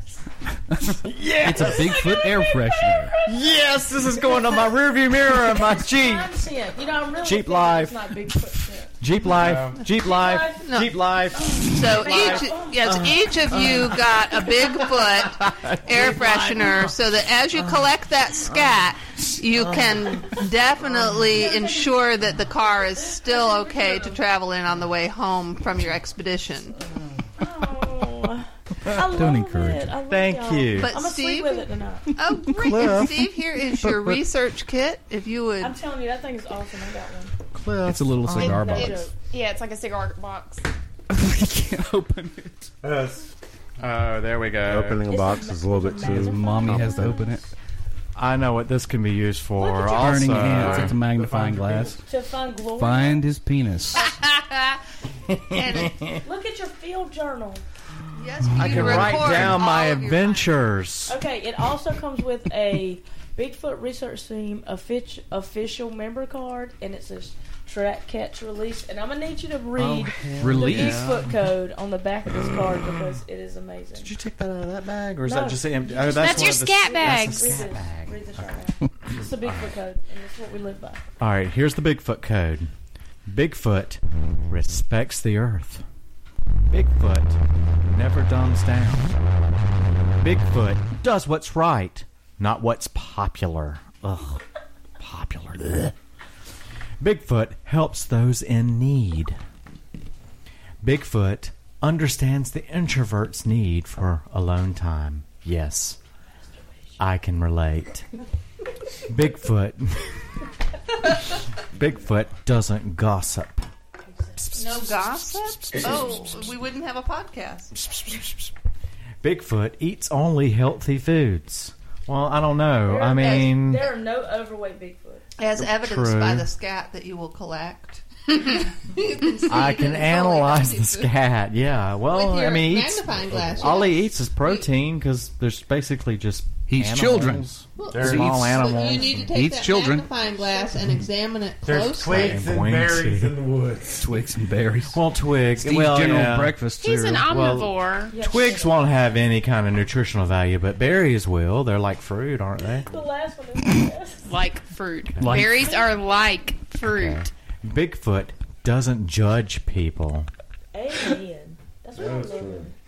It's a Bigfoot air freshener. yes, this is going on my rearview mirror of my Jeep. I'm saying, you know, I'm really Cheap thinking life. It's not Bigfoot. shit. Jeep life. Jeep life. No. Jeep life. So each yes, Uh-huh. each of you got a Bigfoot air freshener, so that as you collect Uh-huh. that scat, you can definitely Uh-huh. ensure that the car is still okay to travel in on the way home from your expedition. Oh, I love Don't encourage it. it. I love Thank y'all. you. But I'm gonna sleep Steve, with it tonight. oh great, And Steve, here is your research kit. If you would, I'm telling you, that thing is awesome. I got one. It's a little cigar No box. joke. Yeah, it's like a cigar box. we can't open it. Yes. Oh, there we go. Opening a box is a little bit His too. mommy has to open it. I know what this can be used for. Also, Burning hands. It's a magnifying glass. To find glory. Find his penis. and Look at your field journal. yes, you I can write record down all my of your- adventures. Okay, it also comes with a Bigfoot research team offic- official member card, and it says track, catch, release. And I'm gonna need you to Oh, read the Release. Bigfoot code on the back of this card because it is amazing. Did you take that out of that bag, or is No. that just empty? Oh, that's, That's one your of the- scat that's bags. the Read scat this. bag. Read this right now. It's the Bigfoot code, and it's what we live by. All right, here's the Bigfoot code. Bigfoot respects the earth. Bigfoot never dumbs down. Bigfoot does what's right, not what's popular. Ugh, popular. Ugh. Bigfoot helps those in need. Bigfoot understands the introvert's need for alone time. Yes, I can relate. Bigfoot. Bigfoot doesn't gossip. No gossip. Oh, we wouldn't have a podcast. Bigfoot eats only healthy foods. Well, I don't know. I There- there's- mean, there are no overweight Bigfoot. As evidenced by True. the scat that you will collect. I can analyze this cat. Yeah. Well, With your I mean, he eats, magnifying glass. all he eats is protein because there's basically just He's animals. children. Well, They're small He's- But you animals. need to take Eats that children. magnifying glass and examine it There's closely. twigs and and berries berries in the woods. Twigs and berries. Well, twigs. Steve's well, general yeah. breakfast He's too. an omnivore. Yeah, Twigs won't have any kind of nutritional value, but berries will. They're like fruit, aren't they? The last one is the best. like fruit. Like- Berries are like fruit. Bigfoot doesn't judge people. Amen. That's what I'm living.